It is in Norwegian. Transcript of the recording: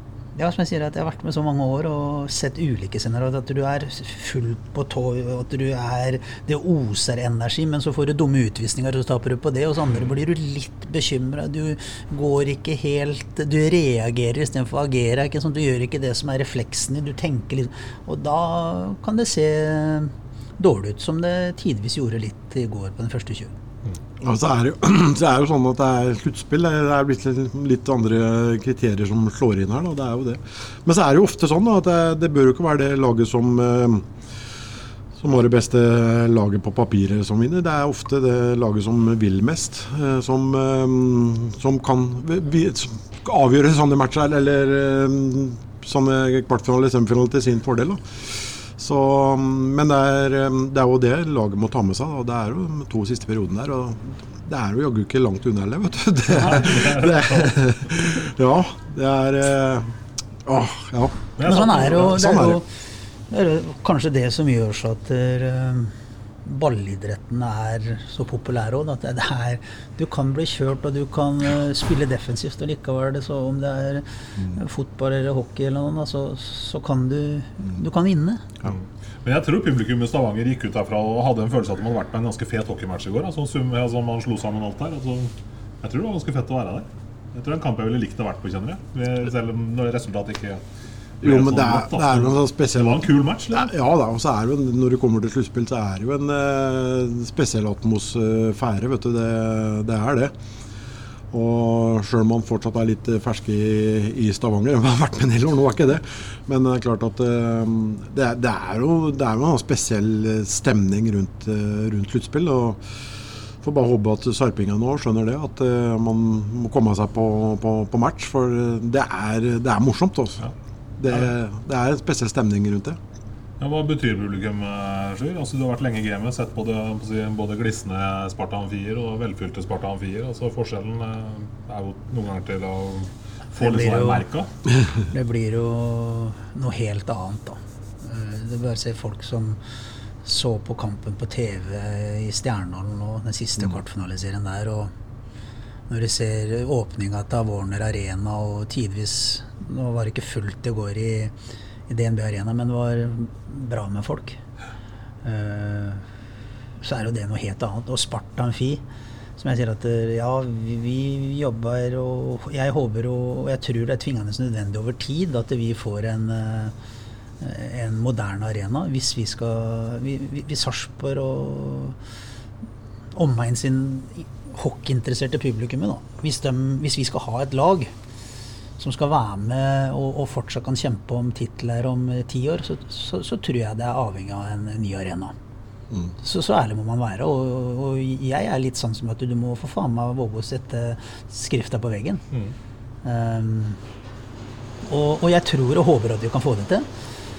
ja, som jeg sier, at jeg har vært med så mange år og sett ulike scenarioer. At du er full på tå, at du er Det oser energi, men så får du dumme utvisninger, og så taper du på det. Så andre blir du litt bekymra. Du går ikke helt Du reagerer istedenfor å agere. Ikke sant? du gjør ikke det som er refleksen din. Du tenker litt Og da kan det se dårlig ut, som det tidvis gjorde litt i går på den første 20. Ja, er det så er det jo sånn at det er sluttspill. Det er blitt litt, litt, andre kriterier som slår inn her. Da. Det er jo det. Men så er det jo ofte sånn da, at det, det, bør jo ikke være det laget som eh, som har det beste laget på papiret som vinner. Det er ofte det laget som vil mest, eh, som, eh, som kan avgjøre sånne matcher eller sånne kvartfinaler, semifinaler til sin fordel. Da. Så, men det er, det er, jo det laget må ta med seg. Da. det er jo to siste periodene der. Og det er jo jaggu ikke langt unna heller, vet du. Det er, det er, ja, det er eh, Åh, ja. Men sånn er jo, det er jo, det er jo kanskje det som gjør så at uh, ballidretten er så populær òg. At det er, du kan bli kjørt, og du kan uh, spille defensivt og likevel. Så om det er mm. fotball eller hockey eller noe, så, så kan du, du kan vinne. Ja. Men jeg tror publikum i Stavanger gikk ut derfra og hadde en følelse av at man hadde vært på en ganske fet hockeymatch i går. Altså, altså Man slo sammen alt der. Altså, jeg tror det var ganske fett å være der. Jeg tror det er en kamp jeg ville likt å vært på, kjenner jeg. Selv om resultatet ikke jo, men det er, det er noe spesielt Det var en kul match? Eller? Ja da, og så er det jo, når det kommer til sluttspill, så er det jo en eh, spesiell atmosfære. vet du, det, det er det. Og sjøl om man fortsatt er litt fersk i, i Stavanger, jeg har vært med en del år, nå er ikke det. Men det er klart at eh, det, er, det er jo, det er jo en spesiell stemning rundt, eh, rundt sluttspill. og Får bare håpe at sarpingene nå skjønner det, at eh, man må komme seg på, på, på match. For det er, det er morsomt. Også. Ja. Det, det er en spesiell stemning rundt det. Ja, hva betyr publikum, eh, Sjur? Altså, du har vært lenge i gamet, sett både, både glisne Sparta Amfier og velfylte Sparta Amfier. Altså, forskjellen eh, er jo noen ganger til å få litt sånn merka. Det blir jo noe helt annet, da. Eh, det bør se folk som så på kampen på TV i Stjernholm nå, den siste mm. kvartfinaliseringen der. og når du ser åpninga til Warner Arena og tidvis Nå var det ikke fullt i går i, i DNB Arena, men det var bra med folk. Uh, så er jo det noe helt annet. Og Sparta Amfi, som jeg sier at eh, ja, vi, vi jobber og jeg håper og jeg tror det er tvingende nødvendig over tid at vi får en uh, en moderne arena hvis vi skal Hvis Sarpsborg og omegn sin hockeyinteresserte publikummet, da. Hvis, de, hvis, vi skal ha et lag som skal være med og, og fortsatt kan kjempe om titler om ti år, så, så, så, tror jeg det er avhengig av en, en ny arena. Mm. Så, så, ærlig må man være. Og, og, jeg er litt sånn som at du, du må for faen meg våge å sette skrifta på veggen. Mm. Um, og, og, jeg tror og håper at vi kan få det til.